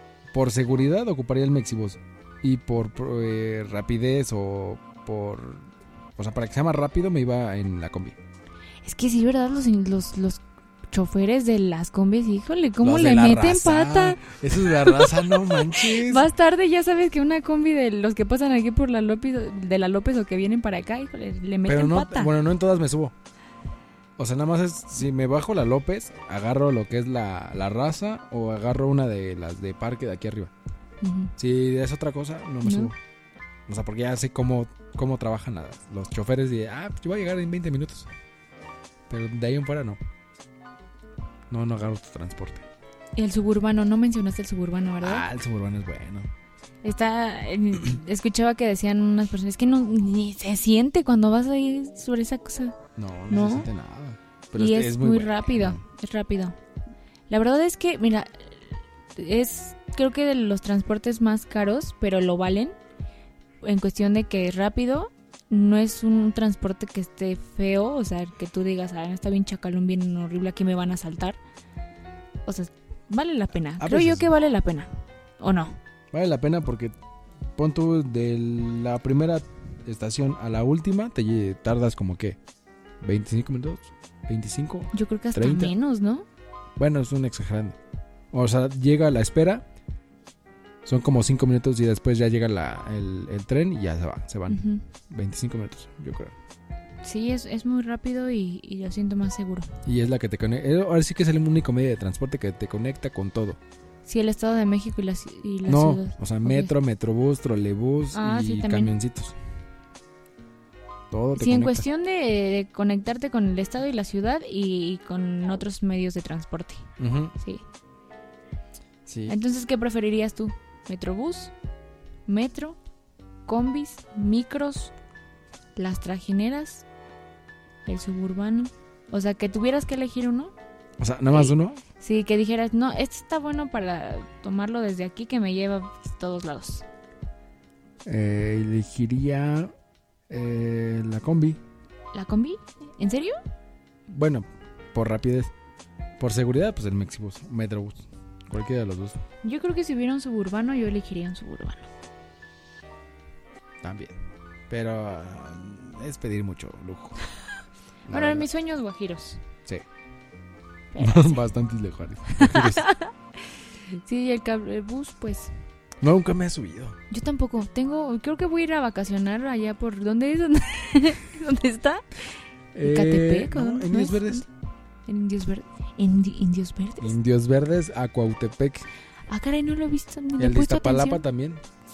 por seguridad ocuparía el Mexibus. Y por, por, eh, rapidez o por... O sea, para que sea más rápido me iba en la combi. Es que sí, ¿verdad? Los, los, los choferes de las combis, híjole, ¿cómo Los de le la meten raza. pata? Eso es la raza, no manches. Más tarde ya sabes que una combi de los que pasan aquí por la López, de la López o que vienen para acá, híjole, le meten Pero no, pata. bueno, no en todas me subo. O O sea, nada más es si me bajo la López, agarro lo que es la, la raza o agarro una de las de parque de aquí arriba. Ujú. Si es otra cosa, no me No. subo. O sea, porque ya sé cómo, cómo trabajan las- los choferes de, ah, pues yo voy a llegar en 20 minutos. Pero de ahí en fuera no. No, no agarro tu transporte. El suburbano, no mencionaste el suburbano, ¿verdad? Ah, el suburbano es bueno. Está, eh, escuchaba que decían unas personas, es que no, ni se siente cuando vas ahí sobre esa cosa. No, no, ¿No? se siente nada. Pero y este es, muy, bueno. rápido, es rápido. La verdad es que, mira, es creo que de los transportes más caros, pero lo valen en cuestión de que es rápido. No es un transporte que esté feo, o sea, que tú digas, ah, está bien chacalón, bien horrible, aquí me van a saltar. O sea, vale la pena. A Creo yo veces. que vale la pena. ¿O no? Vale la pena porque pon tú de la primera estación a la última, te lle- tardas como que 25 minutos, 25. Yo creo que hasta 30. menos, ¿no? Bueno, es un exagerando. O sea, llega la espera, son como 5 minutos y después ya llega la- el, el tren y ya se va, se van. Ujú. 25 minutos, yo creo. Sí, es, es muy rápido y, y lo siento más seguro. Y es la que te conecta. eh, Ahora sí que es el único medio de transporte que te conecta con todo. Sí, el Estado de México y las, y las no, ciudades. o sea, Ok. metro, metrobús, trolebús Ah, y sí, también. camioncitos. Todo te Sí, en conecta. cuestión de, de conectarte con el Estado y la ciudad y, y con otros medios de transporte. Ujú, Sí. sí. Entonces, ¿qué preferirías tú? ¿Metrobús? ¿Metro? ¿Combis? ¿Micros? ¿Las trajineras? ¿El suburbano? O sea, que tuvieras que elegir uno. O sea, nada más eh, uno. Sí, que dijeras, no, este está bueno para tomarlo desde aquí que me lleva a todos lados. Eh, elegiría eh, la combi. ¿La combi? ¿En serio? Bueno, por rapidez. Por seguridad, pues el Mexibus, Metrobús. Cualquiera de los dos. Yo creo que si hubiera un suburbano, yo elegiría un suburbano. También. Pero ah, es pedir mucho lujo. La bueno, en verdad. mis sueños guajiros. Sí. Pero Bastantes lejanos. Sí, el cablebús, pues. Nunca me he subido. Yo tampoco. Tengo, creo que voy a ir a vacacionar allá por. ¿Dónde es? ¿Dónde, dónde está? ¿En Catepec o Eh, no, dónde? en ¿No Indios es? Verdes. En Indios Verdes. ¿En Di- Indios Verdes? Indios Verdes, Acuautepec. Ah, caray, no lo he visto. Ni Y le he el de puesto Iztapalapa atención. también.